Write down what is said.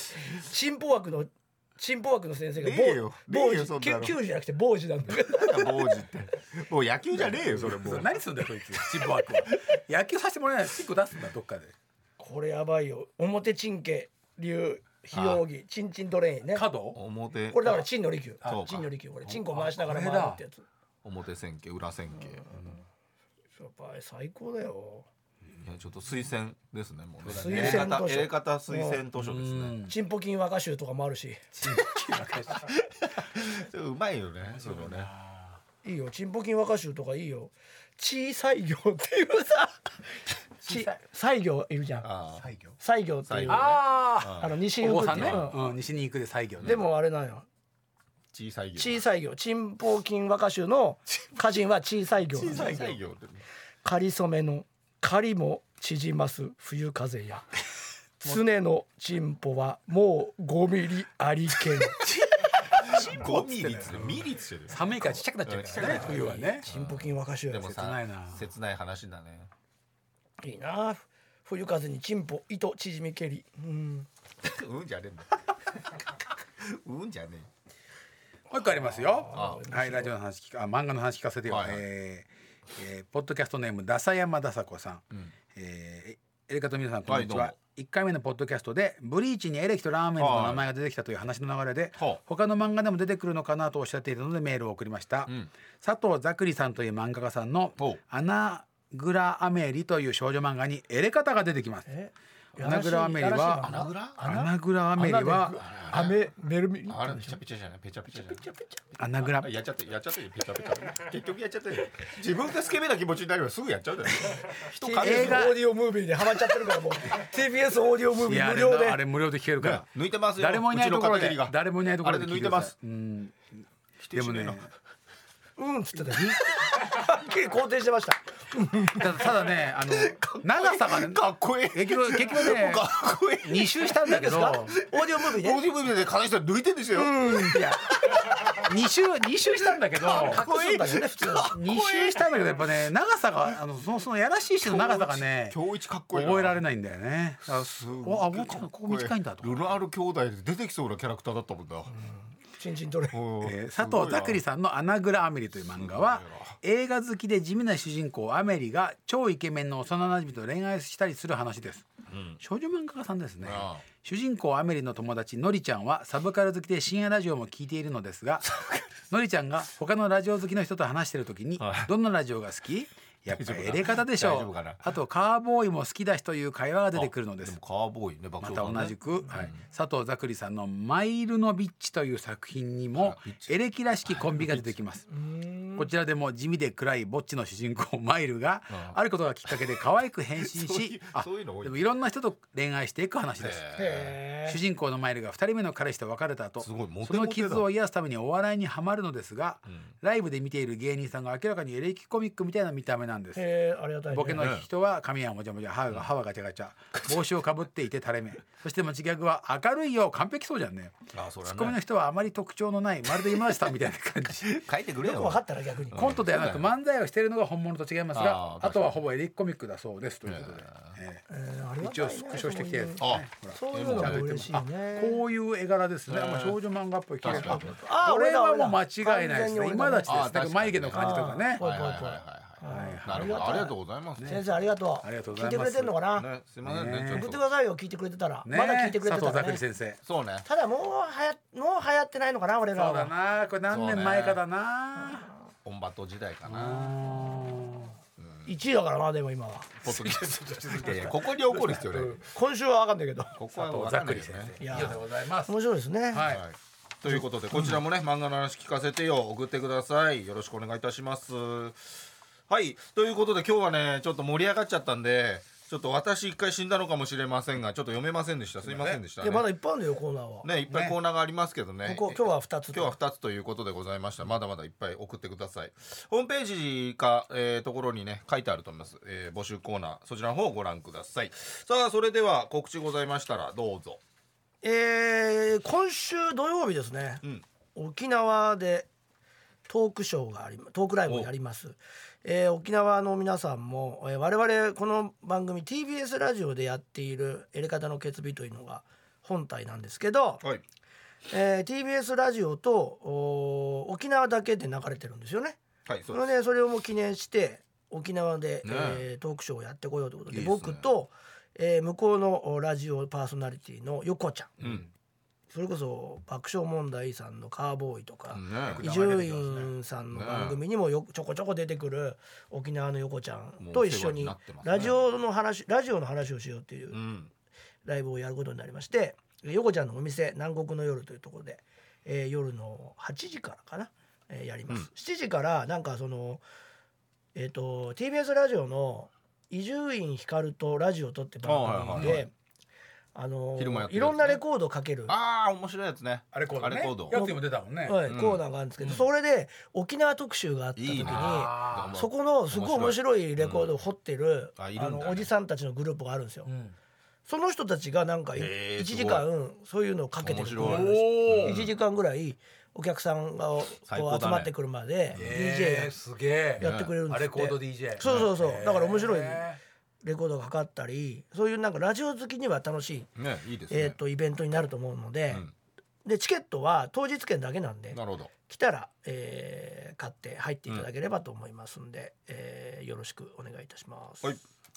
チンポ枠のチンポ枠の先生がねえよね坊えよそ主ん球なの球児じゃなくて坊主なんだけどなんか坊主ってもう野球じゃねえよそれもそうれ何すんだよそいつチップワークは野球させてもらえないチップ出すんだどっかでこれやばいよ表チンケ流非容疑チンチントレインね角表これだからチンの利休そうかチンの利休これチンコ回しながら回るってやつ表線形裏線形やっぱり最高だよいやちょっと推薦ですねもうね推薦図書 A 型 A 型推薦図書ですねチンポキン和歌集とかもあるしそれうまいよねそのねいいよチンポキン和歌集とかいいよ小さいよっていうさち西行いるじゃんあー西行西行ってい西う行ああの西にあ行おくさってんいうね、ううん、西に行くで西行んねでもあれなんよ小さい業小さい行沈宝金和歌集の歌人は小さい行小さい業って仮初めの仮も縮ます冬風 や常のチンポはもう5ミリあり けん5ミリっつってミリっつってる寒いからちっちゃくなっちゃうからねちっちゃくなっちゃう冬はねチンポ金若衆でも切さないな切ない話だねいいなあ冬風にチンポ糸縮みけりうんうんじゃねえんだうんじゃねえもう一個ありますよあはいラジオの話聞かあ漫画の話聞かせてよ、はいはいえーえーポッドキャストネームダサヤマダサコさん、んえーエレカと皆さんこんにちはいは、どうも一1回目のポッドキャストでブリーチにエレキとラーメンズの名前が出てきたという話の流れで、はい他の漫画でも出てくるのかなとおっしゃっていたのでメールを送りました、ん佐藤ザクリさんという漫画家さんのおう「アナグラアメリ」という少女漫画にエレカタが出てきますえアナグラアメリは穴蔵アナグラアメリはアメメルミリあれペチャペチャじゃないペチャペチャじゃないアナグラあやっちゃってやっちゃってペチャペチャ結局やっちゃってる自分がスケベな気持ちになればすぐやっちゃうだよ人影映画 TBS オーディオムービーでハマっちゃってる からもう TBS オーディオムーいビやあー無れ料なあれで無料で聞けるから、抜いてますよ誰もいないところうちの片で桐が誰もいないところであれで抜いてます聞く定しださいうんでねえもなねうんっつってたよ はっきり肯定して ましたただただね あの長さがねかっこいい結局結局ねかっこいい2周したんだけどオーディオムービーねボディームービーで悲しさ抜いてんですよいや2周二周したんだけど隠すんだよね普通は2周したんだけどやっぱね長さがあのそのそのやらしい人の長さがね今日一かっこいいな覚えられないんだよねだからすごいおあもうここ短いんだとルナール兄弟で出てきそうなキャラクターだったもんだ、チンチン取れおーえー佐藤ザクリすさんの「アナグラ・アメリ」という漫画はす映画好きで地味な主人公アメリが超イケメンの幼馴染と恋愛したりする話です、少女漫画家さんですねああ主人公アメリの友達のりちゃんはサブカル好きで深夜ラジオも聞いているのですがのりちゃんが他のラジオ好きの人と話してる時にはい「どんなラジオが好き?」やっぱエレカタでし大丈ょ夫うかなあとカーボーイも好きだしという会話が出ごいなてくるのですあもカーボーイねま爆笑たさんね同じく、はい、佐藤ザクリさんの「マイルのビッチ」という作品にもあビッチエレキらしきコンビが出てきますこちらでも地味で暗いぼっちの主人公マイルがあることがきっかけで可愛く変身 そういしうあそういうの多いでもいろんな人と恋愛していく話ですへ主人公のマイルが2人目の彼氏と別れた後すごいモテモテそだの傷を癒すためにお笑いにはまるのですが、ライブで見ている芸人さんが明らかにエレキコミックみたいな見た目なんですえー、ありがたい、ね、ボケの人は髪はもじゃもじゃ歯が歯はガチャガチャ帽子をかぶっていて垂れ 目そして持ちギャグは「明るいよ完璧そうじゃんね」えあそれツはッコミのね人はあまり特徴のないまるで今田さんみたいな感 じ書いてくれよ分かったら逆にコントではなく漫才をしているのが本物と違いますあがー確かあにとはほぼエレキコミックだそうですということで、ええありがたいね一応スクショしてきてやつ、ね、あほらそういうのが嬉しいねこういう絵柄ですね、まあ少女漫画っぽい綺麗な確かにあこれはもう間俺だ違いないですね完全に俺だ今だちですあ確かねに眉毛の感じとかねあーはいはいはいはいなるほどありがとうございます先生ありがとうありがとうございます聞いてくれてんのかな、ねすいませんねねちょっ送とってくださいよ聞いてくれてたら、まだ聞いてく佐れてた藤ら、ザクリね、先生そうねただもうはやもう流行ってないのかな俺らそうはだなこれ何年前かだな、オンバト時代かうーんな1位だからなでも今はポッドキャスト 続いてここに怒る必要ない今週は分かんないけどここは分ざかっんなくりいよ先ね生以いや上でございます面白いですね、はいはいということでこちらもね漫画の話聞かせてよ送ってくださいよろしくお願いいたしますはいということで今日はねちょっと盛り上がっちゃったんでちょっと私一回死んだのかもしれませんがちょっと読めませんでしたすいませんでしたいやまだねいっぱいあるんだよコーナーは、ねいっぱいコーナーがありますけどねここ今日は2つ今日は2つということでございましたまだまだいっぱい送ってくださいホームページか、えーところにね書いてあると思います、えー募集コーナーそちらの方をご覧くださいさあそれでは告知ございましたらどうぞえー今週土曜日ですね、ん沖縄でトークショーがありトークライブをやります、えー沖縄の皆さんも、えー我々この番組 TBS ラジオでやっている「エレカタの決意」というのが本体なんですけど、はいえー TBS ラジオとおー沖縄だけで流れてるんですよね。はいそそうでれすでそれをもう記念して沖縄で、ねえートークショーをやってこようということでいいですね僕と、えー向こうのおラジオパーソナリティの横ちゃんうんそれこそ爆笑問題さんのカーボーイとかね伊集院さんの番組にもよちょこちょこ出てくる沖縄の横ちゃんと一緒にもうお世話になってますねラジオの話ラジオの話をしようっていううんライブをやることになりまして横ちゃんのお店南国の夜というところで、えー夜の8時からかな、えーやります、7時からなんかそのえっ、と TBS ラジオの伊集院光とラジオを撮ってた番組あはいはいであの昼間やっているろんなレコードをかける、はああ面白いやつねあれコードねあれコードやつにも出たもんね、い、んコーナーがあるんですけど、それで沖縄特集があった時にいいねあーそこのすごい面白いレコードを掘ってる、うんあいるんあだねのおじさんたちのグループがあるんですよ。うんその人たちがなんかいへー1時間そういうのをかけて面る白いコーナーですお1時間ぐらいお客さんがこう最高だね集まってくるまで DJ えー、すげえやってくれるんあですれってコード DJ そうそうそうだから面白いえレコードがかかったりそういうなんかラジオ好きには楽しい、ねいいですね、えー、とイベントになると思うので,、うんでチケットは当日券だけなんでなるほど来たら、えー買って入っていただければと思いますんで、えーよろしくお願いいたします。はいー